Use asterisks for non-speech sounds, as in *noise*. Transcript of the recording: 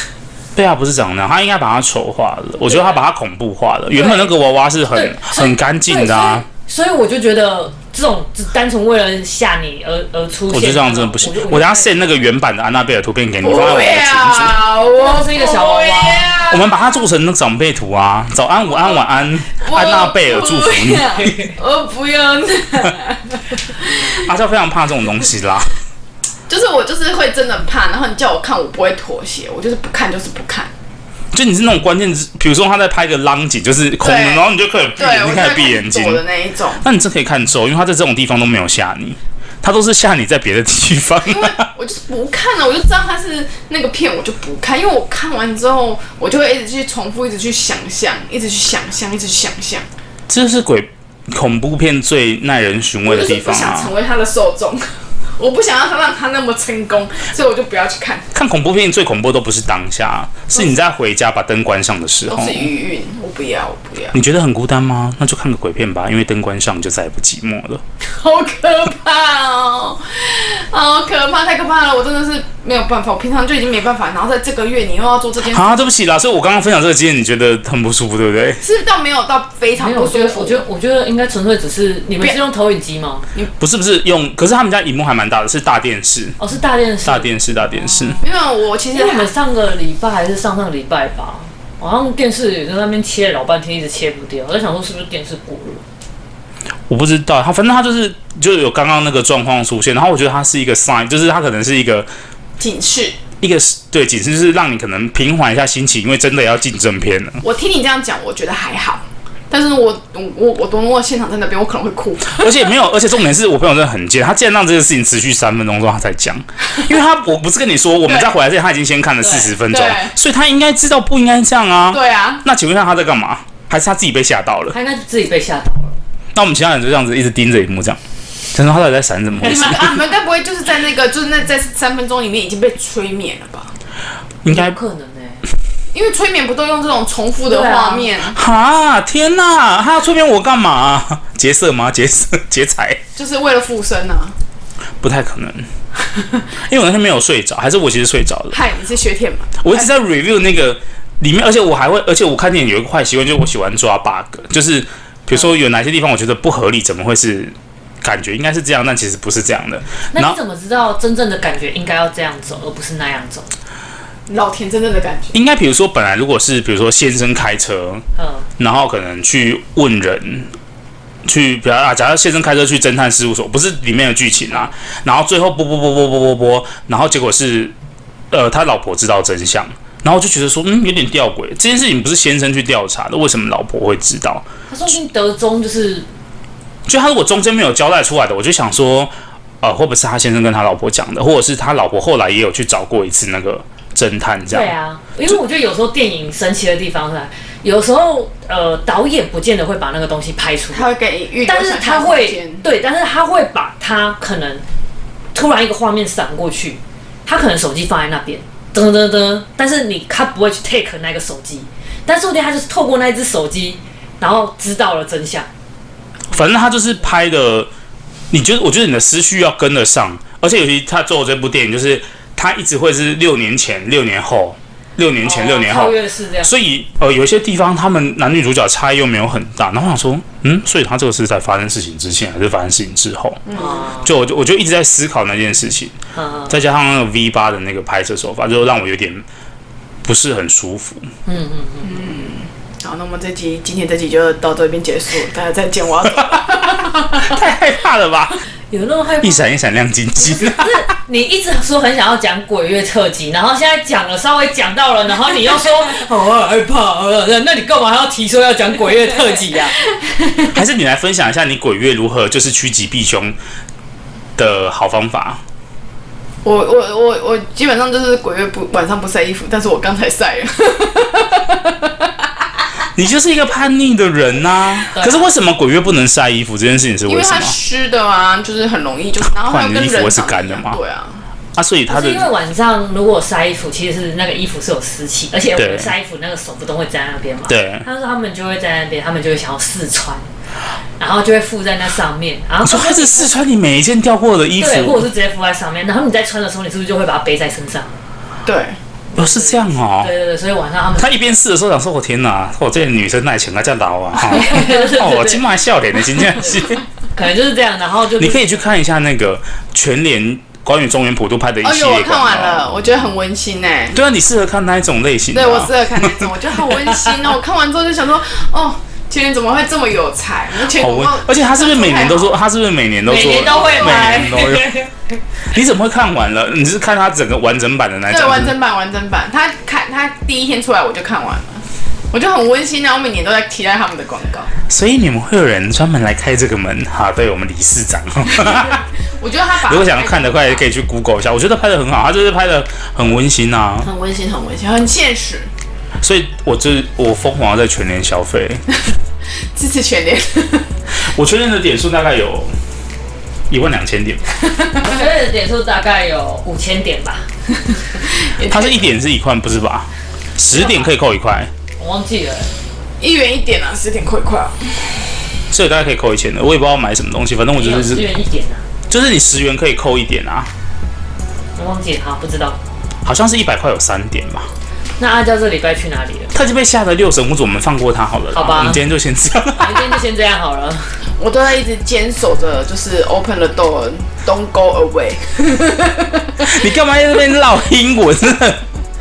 对啊，不是长那样，他应该把它丑化了，我觉得他把它恐怖化了。原本那个娃娃是很对所以很干净的啊，对所以所以我就觉得这种只单纯为了吓你而而出现，我觉得这样真的不行。我等下 send 那个原版的安娜贝尔图片给你，不放在我们的群组。要，我是一个小娃娃不要我们把它做成那长辈图啊，早安、午安、晚安，安娜贝尔祝福你。你，我不要那，阿娇非常怕这种东西啦。 *laughs* 就是我就是会真的很怕，然后你叫我看，我不会妥协，我就是不看就是不看。就你是那种关键字，比如说他在拍个浪景，就是空的，对然后你就开始闭对，眼我睛，就开会始闭眼睛看。我的那一种。那你真可以看咒，因为他在这种地方都没有吓你，他都是吓你在别的地方、 *laughs* 因为我就是不看啊了，我就知道它是那个片，我就不看，因为我看完之后，我就会一直去重复，一直去想象，一直去想象，一直去想象，这是鬼恐怖片最耐人寻味我的就是地不方想啊成！为他的受众， *laughs* 我不想让他让他那么成功，所以我就不要去看，看恐怖片最恐怖的都不是当下，是你在回家把灯关上的时都候是。余韵，我不要，我不要， *laughs* 你觉得很孤单吗？那就看个鬼片吧，因为灯关上你就再也不寂寞了。好可怕哦，好可怕，太可怕了，我真的是没有办法，我平常就已经没办法，然后在这个月你又要做这件事，啊，对不起啦，所以我刚刚分享这个经验，你觉得很不舒服，对不对？是到没有到非常没有，不我觉舒得，服，我觉得，我觉得应该纯粹只是你们是用投影机吗？不是不是用，可是他们家荧幕还蛮大的，是大电视，哦，是大电视。大电视，大电视。没有，我其因实为我还们上个礼拜还是上上礼拜吧，好像电视也在那边切老半天，一直切不掉。我在想说是不是电视过热？我不知道，他反正他就是就有刚刚那个状况出现，然后我觉得它是一个 sign，就是它可能是一个警示。一个对警示，就是让你可能平缓一下心情，因为真的要进正片了。我听你这样讲，我觉得还好。但是我我我我等我现场在那边，我可能会 *laughs* 哭。而且没有，而且重点是我朋友真的很贱，他竟然让这件事情持续三分钟之后他才讲，因为他我不是跟你说我们在回来之前他已经先看了四十分钟对，所以他应该知道不应该这样啊。对啊，那请问一下他在干嘛？还是他自己被吓到了？他应该是自己被吓到了。那那我们其他人就这样子一直盯着荧幕这样，想说他到底在闪怎么回你事 *laughs* 们？ *laughs* 啊，你们该不会就是在那个就是那在三分钟里面已经被催眠了吧？应该有可能欸呢、因为催眠不都用这种重复的对啊画面？哈，天哪！他要催眠我干嘛？ *laughs* 劫色吗？劫色劫财？就是为了附身啊！不太可能， *laughs* 因为我那天没有睡着，还是我其实睡着了。嗨，你是学铁吗？我一直在 review 那个里面，而且我还会，而且我看电影有一个坏习惯，就是我喜欢抓 bug，就是比如说有哪些地方我觉得不合理，怎么会是感觉应该是这样，但其实不是这样的。然那你后怎么知道真正的感觉应该要这样走，而不是那样走？老田真正的感觉，应该比如说本来如果是比如说先生开车，嗯，然后可能去问人，去比方啊，假设先生开车去侦探事务所，不是里面的剧情啊，然后最后播播播播播播播，然后结果是，呃，他老婆知道真相，然后就觉得说，嗯，有点吊诡，这件事情不是先生去调查的，为什么老婆会知道？他说不定德中就是就他如果中间没有交代出来的，我就想说，呃，会不会是他先生跟他老婆讲的，或者是他老婆后来也有去找过一次那个侦探这样？对啊，因为我觉得有时候电影神奇的地方是，有时候呃导演不见得会把那个东西拍出来他，会给你预留但是想他象空会间对，但是他会把他可能突然一个画面闪过去，他可能手机放在那边，噔噔噔，但是你他不会去 take 那个手机，但是不定他就是透过那一只手机，然后知道了真相。反正他就是拍的，你觉得？我觉得你的思绪要跟得上，而且尤其他做的这部电影，就是他一直会是六年前、六年后、六年前、六年跳后，跃式这样，所以呃，有一些地方他们男女主角差异又没有很大。然后我想说，嗯，所以他这个是在发生事情之前，还是发生事情之后？嗯就我就我就一直在思考那件事情，嗯再加上那个 V 八的那个拍摄手法，就让我有点不是很舒服。 *laughs* 嗯嗯，好，那我们这集今天这集就到这边结束，大家再见，我要走 *laughs* 了太害怕了吧！有那么害怕一？闪一闪亮晶晶。你一直说很想要讲鬼月特辑，然后现在讲了，稍微讲到了，然后你又说好啊害怕了，那你干嘛要提说要讲鬼月特辑啊呀、 *laughs* 还是你来分享一下你鬼月如何就是趋吉避凶的好方法？我我我我基本上就是鬼月不晚上不晒衣服，但是我刚才晒了。你就是一个叛逆的人呐、对啊可是为什么鬼月不能晒衣服这件事情是因为为什它么湿的啊，就是很容易就，然后还有跟换衣服人会是干的长一样吗对啊，啊？所以他是因为的晚上如果晒衣服，其实是那个衣服是有湿气，而且我对们晒衣服那个手不都会粘在那边嘛。对他说他们就会在那边，他们就会想要试穿，然后就会附在那上面，然后你说开始试穿你每一件掉过的衣对，或者服，是直接附在上面，然后你在穿的时候，你是不是就会把它背在身上？对，哦是这样哦。对对对，所以晚上他们他一边试的时候想说：“我天哪，我这女生耐情啊，这样老啊！”哈哦，我今晚笑脸的今天是，可能就是这样，然后就你可以去看一下那个全联关于中原普渡拍的一哦系呦，列我广告。看完了，我觉得很温馨哎、对啊，你适合看那一种类型的啊、对我适合看那种，我觉得好温 *laughs* 馨哦。我看完之后就想说，哦，前年怎么会这么有才？我前好年温广告，而且他是不是每年都说？他是不是每年都每说？年都会每拍年。都有。你怎么会看完了？你是看他整个完整版的那一种？对完整版完整版，他看他第一天出来我就看完了。我就很温馨啊！我每年都在期待他们的广告。所以你们会有人专门来开这个门哈？对我们理事长，我觉得他 *laughs* 把如果想看的快，可以去 Google 一下。我觉得拍的很好，他就是拍的很温馨啊。很温馨，很温馨，很现实。所以我这我疯狂地在全年消费，支持 *laughs* 全联，我确认的点数大概有一万两千点，我觉得点数大概有五千点吧，它是一点是一块，不是吧？十点可以扣一块，我忘记了。 *laughs* 一元一点啊，十点快快啊！所以大概可以扣一千的。我也不知道买什么东西，反正我觉得十是元一点啊，就是你十元可以扣一点啊，我忘记了，好不知道。好像是一百块有三点吧。那阿娇这礼拜去哪里 *laughs* 了？他就被吓得六神无主，我们放过他好了啦。好吧我们今天就先这样。我们今天就先这样好了。我都在一直坚守着，就是 open the door，don't go away。你干嘛在这边唠英文？ *laughs* 真的